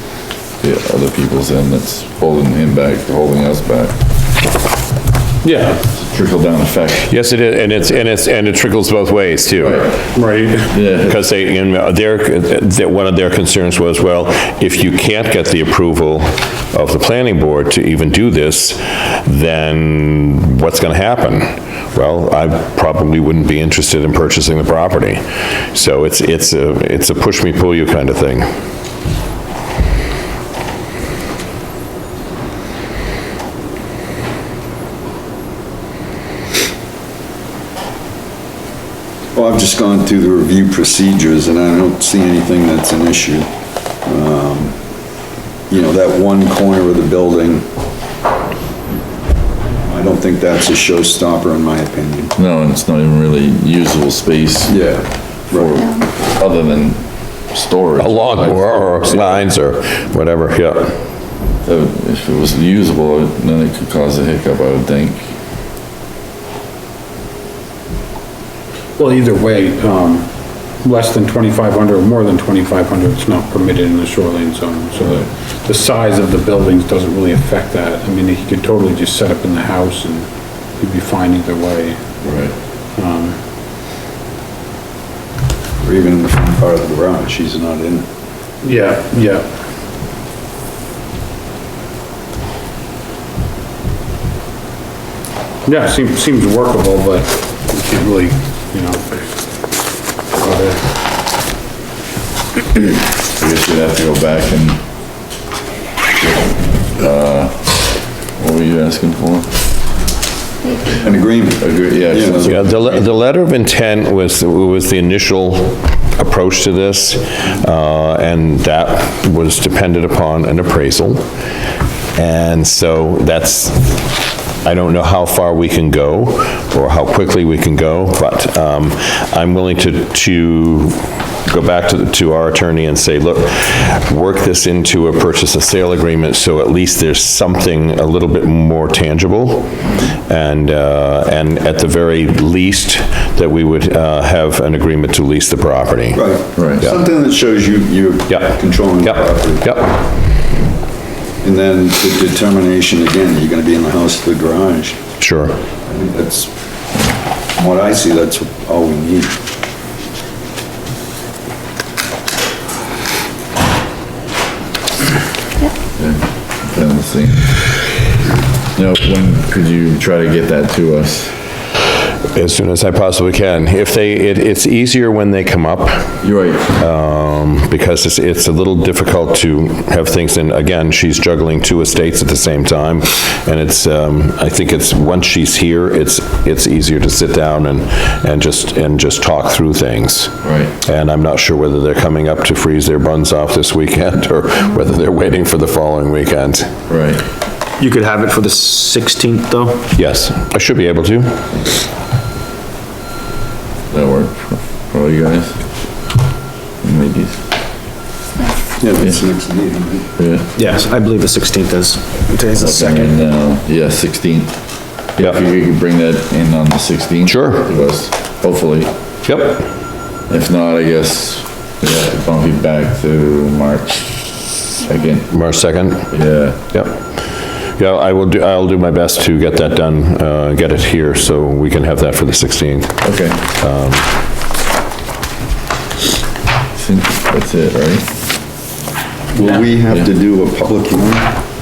the other people's end that's holding him back, holding us back. Yeah, Trickle down effect. yes, it is, and it's, and it's, and it trickles both ways too. Right. Yeah, Because they, and their, that one of their concerns was, well, if you can't get the approval of the planning board to even do this, then what's gonna happen? Well, I probably wouldn't be interested in purchasing the property. So it's, it's a, it's a push me, pull you kind of thing. Well, I've just gone through the review procedures and I don't see anything that's an issue. Um, You know, that one corner of the building, I don't think that's a showstopper in my opinion. no, and it's not even really usable space. Yeah. For, other than storage. Along or or lines or whatever, yeah. So If it was usable, then it could cause a hiccup, I would think. Well, either way, um, less than 2,500 or more than 2,500, it's not permitted in the shoreline zone. So the, the size of the buildings doesn't really affect that. I mean, he could totally just set up in the house and he'd be fine either way. Right. Or even in the front part of the garage, he's not in it. Yeah, yeah. Yeah, seems, seems workable, but you can't really, you know. uh, I guess we'd have to go back and, uh, what were you asking for? An agreement. Agree, yeah, Yeah. so- Yeah, the, le- the letter of intent was, was the initial approach to this, uh, and that was dependent upon an appraisal. And so that's, I don't know how far we can go, or how quickly we can go, but, um, I'm willing to, to go back to, the- to our attorney and say, look, work this into a purchase and sale agreement, so at least there's something a little bit more tangible. And, uh, and at the very least, that we would, uh, have an agreement to lease the property. Right. Right. Yeah. Something that shows you, you're Yeah. controlling the property. Yep, yep, And then the determination again, you're gonna be in the house or the garage. sure. I think That's, from what I see, that's all we need. Yeah, let's see. Now, when could you try to get that to us? As soon as I possibly can. If they, it, it's easier when they come up, You're right, um, because it's, it's a little difficult to have things, and again, she's juggling two estates at the same time, and it's, um, I think it's, once she's here, it's, it's easier to sit down and, and just, and just talk through things. Right. And I'm not sure whether they're coming up to freeze their buns off this weekend, or whether they're waiting for the following weekend. right. You could have it for the 16th, though? Yes, I should be able to. That work for- for all you guys? Maybe, Yeah, that's next meeting. right? yeah. Yes, I believe the 16th is. Today's the Second. um, Yeah, 16th. If Yep, you could bring that in on the 16th. Sure. To us, hopefully. yep, If not, I guess we have to bump it back to March 2nd. March 2nd. Yeah, Yep. Yeah, I will do, I'll do my best to get that done, uh, get it here, so we can have that for the 16th. okay. I Um. think that's it, right? Will we have to do a public hearing?